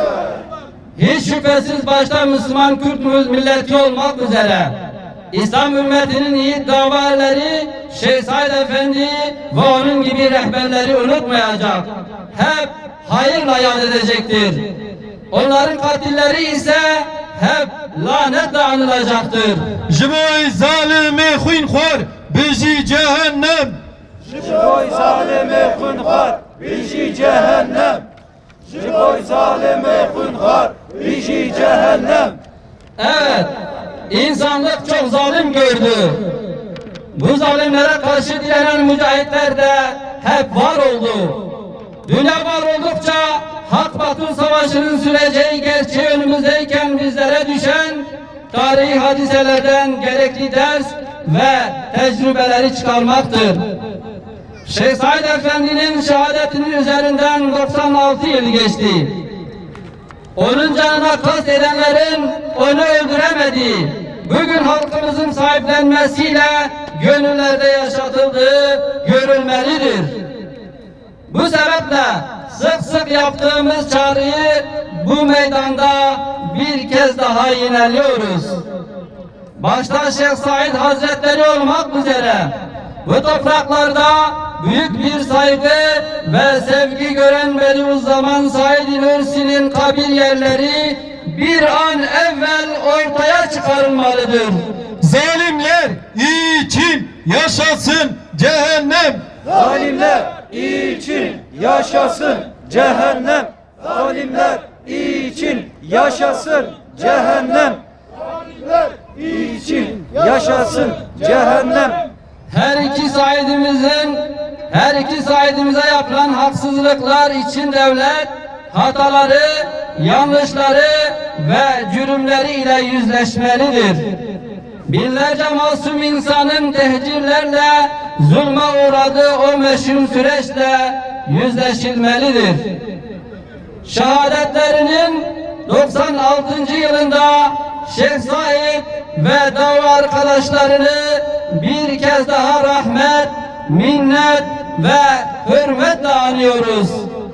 Hiç şüphesiz başta Müslüman Kürt milleti olmak üzere İslam ümmetinin yiğit davaları Şeyh Said Efendi ve onun gibi rehberleri unutmayacak. Hep hayırla yad edecektir. Onların katilleri ise hep lanetle anılacaktır. Jiboy zalimi xwin xwar biji cehennem. Jiboy zalimi xunxar biji cehennem. Jiboy zalimi xunxar biji cehennem. Evet, insanlık çok zalim gördü. Bu zalimlere karşı direnen mücahitler de hep var oldu. Dünya var oldukça hak batıl savaşının süreceği gerçeği önümüzdeyken bizlere düşen tarihi hadiselerden gerekli ders ve tecrübeleri çıkarmaktır. Şeyh Said Efendi'nin şehadetinin üzerinden 96 yıl geçti. Onun canına kast edenlerin onu öldüremediği, bugün halkımızın sahiplenmesiyle gönüllerde yaşatıldığı görülmelidir. Bu sebeple sık sık yaptığımız çağrıyı bu meydanda bir kez daha yineliyoruz. Başta Şeyh Said Hazretleri olmak üzere bu topraklarda büyük bir saygı ve sevgi gören Bediüzzaman Said Nursi'nin kabir yerleri bir an evvel ortaya çıkarılmalıdır. Zalimler için yaşasın cehennem. Zalimler için yaşasın cehennem. Zalimler için yaşasın cehennem. Zalimler için yaşasın cehennem. Her iki Saidimizin her iki Saidimize yapılan haksızlıklar için devlet hataları, yanlışları ve cürümleri ile yüzleşmelidir. Binlerce masum insanın tehcirlerle zulme uğradığı o meşhur süreçle yüzleşilmelidir. Şehadetlerinin 96. yılında Şeyh Said ve dava arkadaşlarını bir kez daha rahmet, minnet ve hürmetle anıyoruz.